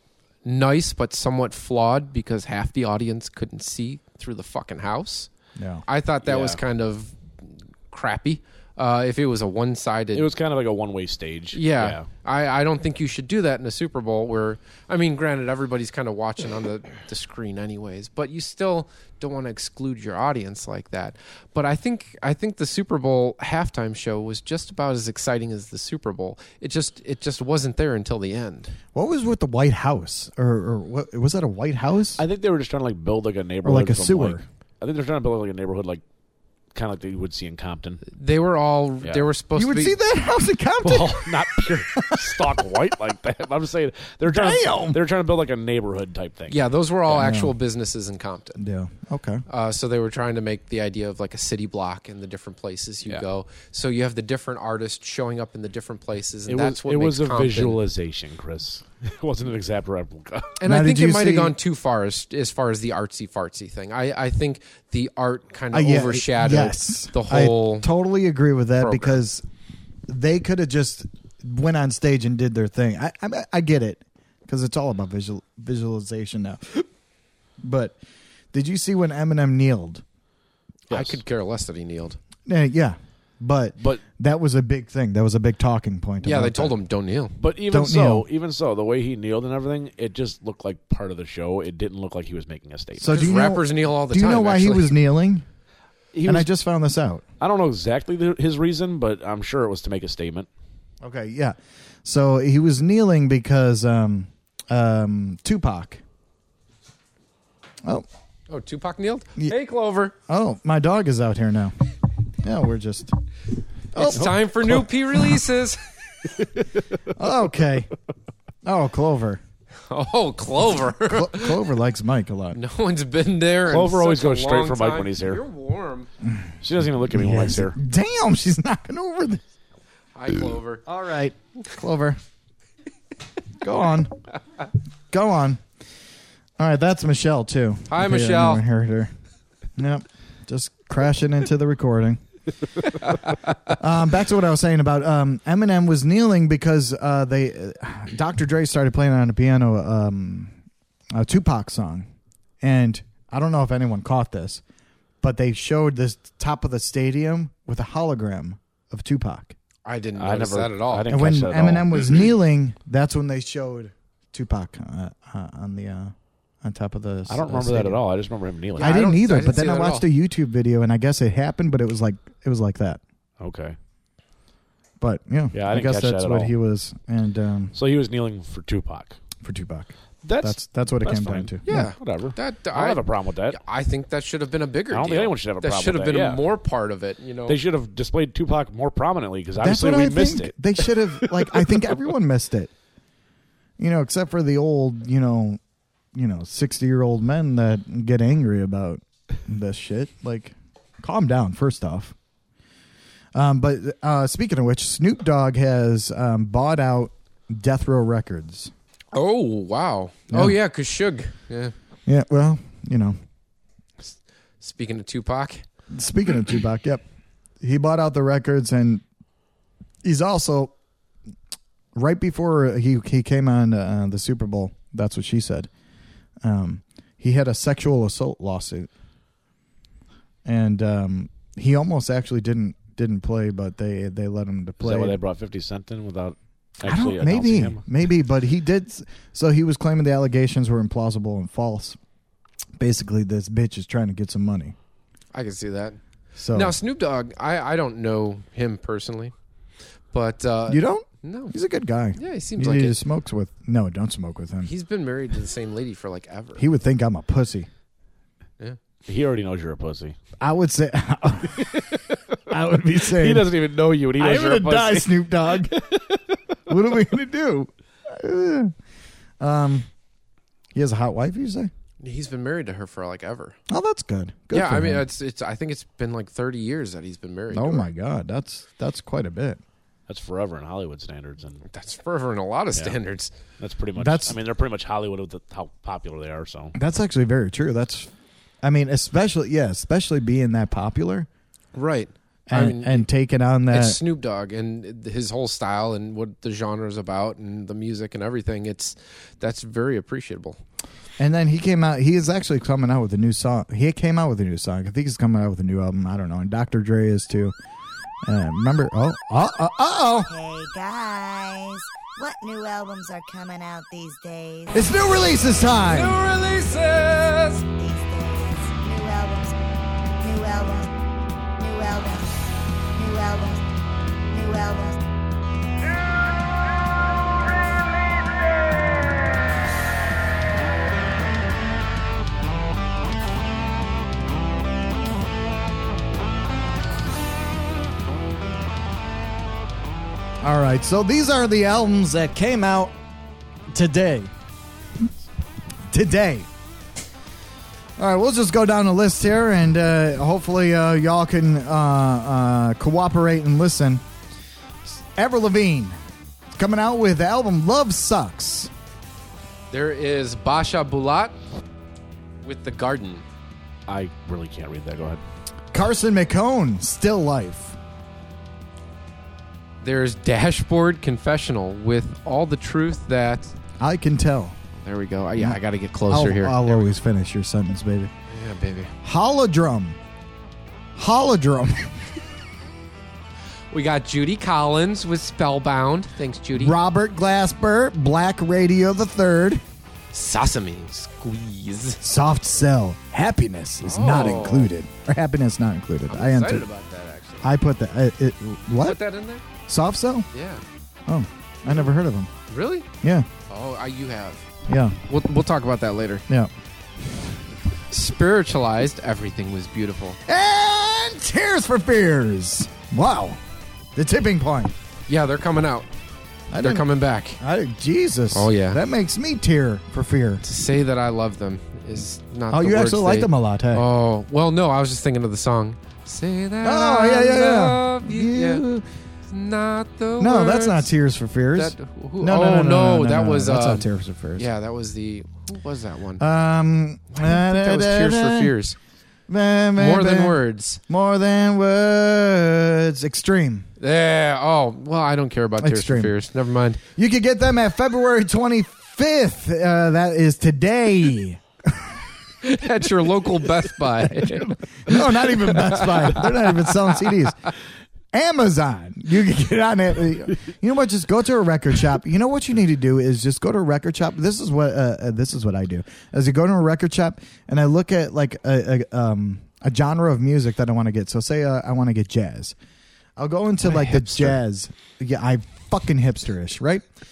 nice but somewhat flawed because half the audience couldn't see through the fucking house. No, I thought that was Yeah. kind of crappy. Uh, if it was a one-sided, It was kind of like a one way stage. Yeah. I, I don't think you should do that in a Super Bowl where, I mean, granted, everybody's kind of watching on the, the screen anyways, but you still don't want to exclude your audience like that. But I think I think the Super Bowl halftime show was just about as exciting as the Super Bowl. It just it just wasn't there until the end. what was with the White House, or, or what was that a White House? I think they were just trying to like build like a neighborhood. a from, sewer. like- I think they're trying to build like a neighborhood like kind of like they would see in Compton. They were all Yeah. they were supposed you to would be see that house in Compton. Oh. Well, not pure stock white like that. I'm just saying they're trying. Damn. They're trying to build like a neighborhood type thing. Yeah, those were all actual businesses in Compton. yeah. Okay. Uh, so they were trying to make the idea of like a city block and the different places you Yeah. go. So you have the different artists showing up in the different places, and It that's was, what it makes was a Compton- visualization, Chris. It wasn't an exact replica. And Now, I think did it you might have see- gone too far as, as far as the artsy fartsy thing. I, I think the art kind Uh, of yeah, overshadowed yes. the whole. I totally agree with that program. because they could have just went on stage and did their thing. I I, I get it because it's all about visual visualization now. But did you see when Eminem kneeled? I could care less that he kneeled. Eh, yeah, but But- that was a big thing. That was a big talking point. Yeah, about they told that. him don't kneel. But even Don't so, kneel. even so, the way he kneeled and everything, it just looked like part of the show. It didn't look like he was making a statement. So do Because you know- rappers kneel all the Do you know time, why he actually. was kneeling? he and was, I, I just found this out. don't know exactly the, his reason, but I'm sure it was to make a statement. Okay, yeah. So he was kneeling because um, um, Tupac. Oh, Oh, Tupac kneeled. Yeah. Hey, Clover, oh, my dog is out here now. Yeah, we're just oh, Oh, it's time for new P releases. okay. Oh, Clover. oh, Clover. Clo- Clover likes Mike a lot. no one's been there. in Clover always such a goes straight long for Mike time. when he's here. You're warm. She doesn't even look at me when I'm Yes. here. Damn, she's knocking over this. Hi, Clover. All right, Clover. Go on. Go on. All right, that's Michelle too. Hi, If you Michelle. haven't Heard her. Yep. Just crashing into the recording. um, back to what I was saying about um, Eminem was kneeling because uh, they, uh, Dr. Dre started playing on the piano um, a Tupac song, and I don't know if anyone caught this, but they showed this top of the stadium with a hologram of Tupac. I didn't I notice never- that at all. I didn't- And when catch that at all. Eminem was kneeling, that's when they showed Tupac uh, uh, on the uh, on top of the. I don't uh, remember that stadium. at all. I just remember him kneeling. I didn't don't- either, I didn't but see then I that at watched a all. YouTube video, and I guess it happened, but it was like it was like that. okay. But yeah, Yeah, I didn't guess catch that that's at what all. he was, and um, So he was kneeling for Tupac. for Tupac, That's that's that's what it that's came fine. down to. Yeah. whatever. That- I don't I- have a problem with that. I think that should have been a bigger. I don't think deal. anyone should have a that problem should have with been that, yeah. more part of it. You know, They should have displayed Tupac more prominently because that's obviously what we I missed think. it. They should have like I think everyone missed it. You know, except for the old, you know, you know, sixty year old men that get angry about this shit. Like, calm down. First off. Um, but uh, speaking of which, Snoop Dogg has um, bought out Death Row Records. Oh wow! Oh yeah, cause Suge. Yeah. Yeah, well, you know, Speaking of Tupac, Speaking of Tupac, yep, he bought out the records, and he's also right before he he came on uh, the Super Bowl. That's what she said. Um, he had a sexual assault lawsuit, and um, he almost actually didn't didn't play, but they they let him to Is play. that why they brought 50 Cent in without I actually don't announcing maybe him? maybe, but he did. s- So he was claiming the allegations were implausible and false. Basically, this bitch is trying to get some money. I can see that. So Now Snoop Dogg, I I don't know him personally, but uh, you don't. no, He's a good guy. Yeah, he seems you like need to it. smokes with. No, don't smoke with him. he's been married to the same lady for like ever. he would think I'm a pussy. He already knows you're a pussy. I would say. I would be saying. He doesn't even know you, and he knows I'm you're a gonna die, pussy. Snoop Dogg. what are we gonna do? Um, He has a hot wife, you say? He's been married to her for like ever. Oh, that's good. good yeah, for I mean, him. it's it's. I think it's been like thirty years that he's been married. to oh her. my god, that's that's quite a bit. That's forever in Hollywood standards, and That's forever in a lot of Yeah. standards. that's pretty much. That's- I mean, they're pretty much Hollywood with the, how popular they are. So That's actually very true. That's, I mean, especially yeah, especially being that popular Right. and I mean, and uh, taking on that. it's Snoop Dogg and his whole style and what the genre is about and the music and everything. It's that's very appreciable. And then he came out. He is actually coming out with a new song. He came out with a new song. I think he's coming out with a new album. I don't know. And Dr. Dre is too. Uh, remember? Oh, uh, uh oh. Hey guys, what new albums are coming out these days? It's new releases time. These days, new albums, new albums, new albums, new albums, new albums. All right. So these are the albums that came out today. Today. All right, we'll just go down the list here, and uh, hopefully uh, y'all can uh, uh, cooperate and listen. Ever Levine coming out with the album "Love Sucks." There is Basha Bulat with the Garden. I really can't read that. Go ahead. Carson McCone, Still Life. There's Dashboard Confessional with all the truth that. I can tell. There we go. Uh, Yeah, I got to get I'll, closer here. I'll always finish your sentence, baby. yeah, baby. Holodrum. Holodrum. We got Judy Collins with Spellbound. Thanks, Judy. Robert Glasper, Black Radio the Third. Sesame Squeeze. Soft Cell. Happiness is not Oh. included. Or happiness not included. i entered. about that actually. I put that. Uh, it, Put what? that in there. Soft Cell? Yeah. Oh, I never heard of them. Really? Yeah, Oh, I, you have. yeah, We'll, we'll talk about that later. yeah. Spiritualized, everything was beautiful. And Tears for Fears. Wow, the tipping point. Yeah, they're coming out. I they're didn't- coming back. I, Jesus. Oh, yeah. That makes me tear for fear. To say that I love them is not. Oh, the you words actually like they- them a lot, hey? Oh well, no, I was just thinking of the song. Say that. Oh, yeah, I yeah, yeah. love you. You- Yeah. It's Not the. no, that's not words Tears for Fears. that- who- oh, no, that was, That's uh, not Tears for Fears. Yeah, that was the. Who was that one? Um, that was Tears for Fears. More than words. More than words. Extreme. Yeah. Oh well, I don't care about Tears Extreme. for Fears. Never mind. You can get them at February 25th. Uh, that is today. At your local Best Buy. No, not even Best Buy. They're not even selling CDs. Amazon. You can get on it. You know what? Just go to a record shop. You know what you need to do is just go to a record shop. This is what uh, uh, this is what I do. As I go to a record shop and I look at like a, a um a genre of music that I want to get. So say uh, I want to get jazz. I'll go into like the jazz. Yeah, I fucking hipsterish, right?